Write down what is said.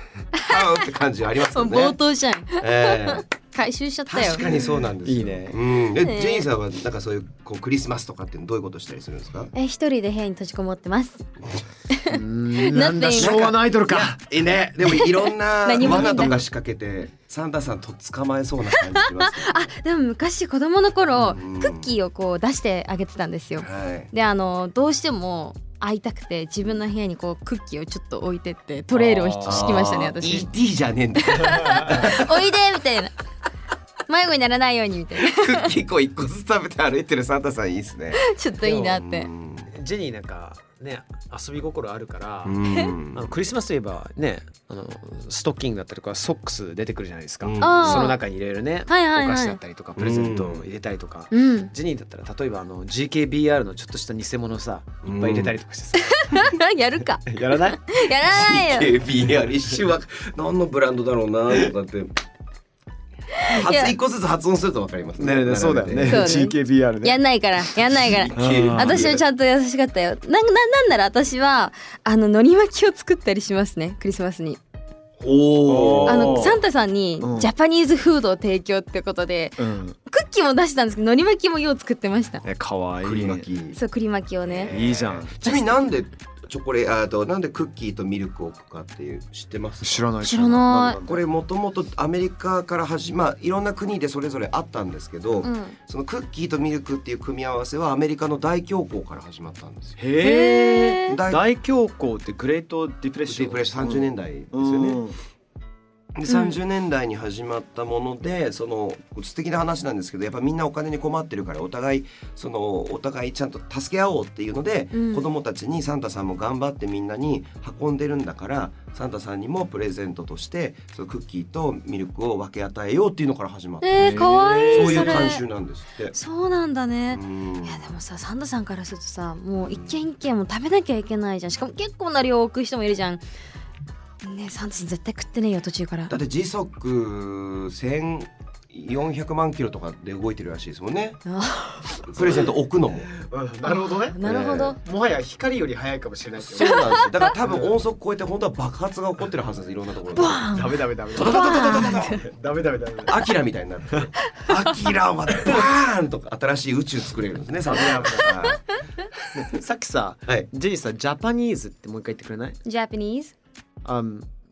ハウ」って感じありますよ冒ね。頭じゃんえー回収しちゃったよ確かにそうなんですよ。いいねうん、え、ねジェインさんはなんかそういうこうクリスマスとかってどういうことしたりするんですか。え一人で部屋に閉じこもってますうーん Nothing なんだ昭和のアイドルかいいね、でもいろんな何もな罠いとか仕掛けて、サンタさんと捕まえそうな感じしますけど。あでも昔子供の頃クうんッキーをこう出してあげてたんですよはい。であのどうしても会いたくて自分の部屋にこうクッキーをちょっと置いてってトレールを敷きましたねあー私 E.T. じゃねえんだ。 「おいで!」みたいな「迷子にならないように」みたいなクッキーこう一個ずつ食べて歩いてるサンタさんいいですね。ちょっといいなってうんジェニーなんかね遊び心あるから、うんあのクリスマスといえばねあのストッキングだったりとかソックス出てくるじゃないですか、うんそあーの中に入れるね、はいはいはいお菓子だったりとかプレゼントを入れたりとか、うん ジェニーだったら例えばあの GKBR のちょっとした偽物さいっぱい入れたりとかしてさ、やるかやらないやらないよ KBR 一瞬は何のブランドだろうなとかって発一個ずつ発音するとわかりますね。ねそうね GKBR やんないからやんないから私はちゃんと優しかったよなななんなら私はあののり巻きを作ったりしますねクリスマスにおお。あのサンタさんにうんジャパニーズフードを提供ってことでうん、クッキーも出したんですけどのり巻きもよう作ってましたえかわいい栗巻き。そう栗巻きをねいいじゃんちなみになんでチョコレあとなんでクッキーとミルクを置くかっていう知ってます。知らない知らないんだこれもともとアメリカから始まあいろんな国でそれぞれあったんですけど、うんそのクッキーとミルクっていう組み合わせはアメリカの大恐慌から始まったんですよ。へえ大大恐慌ってグレートディプレッションディプレッション30年代ですよね。で30年代に始まったものでその素敵な話なんですけどやっぱみんなお金に困ってるからお互いそのお互いちゃんと助け合おうっていうので、うん子供たちにサンタさんも頑張ってみんなに運んでるんだからサンタさんにもプレゼントとしてそのクッキーとミルクを分け与えようっていうのから始まった、えー、かわいいそういうそれ慣習なんですって。そうなんだね、うんいやでもさサンタさんからするとさもう一軒一軒も食べなきゃいけないじゃんしかも結構な量置く人もいるじゃんねサンタさん絶対食ってねえよ途中からだって時速1400万キロとかで動いてるらしいですもんねあプレゼント置くのもうんなるほどねなるほど、もはや光より速いかもしれないけそどうなんですよだから多分音速超えて本当は爆発が起こってるはずなんですいろんなところでバーンダメダメダメダダダダダダダダメダメダメダメアキラみたいになるアキラはバーンとか新しい宇宙作れるんですねサンタさんはさっきさはいジェニーさジャパニーズってもう一回言ってくれないジャパニーズあん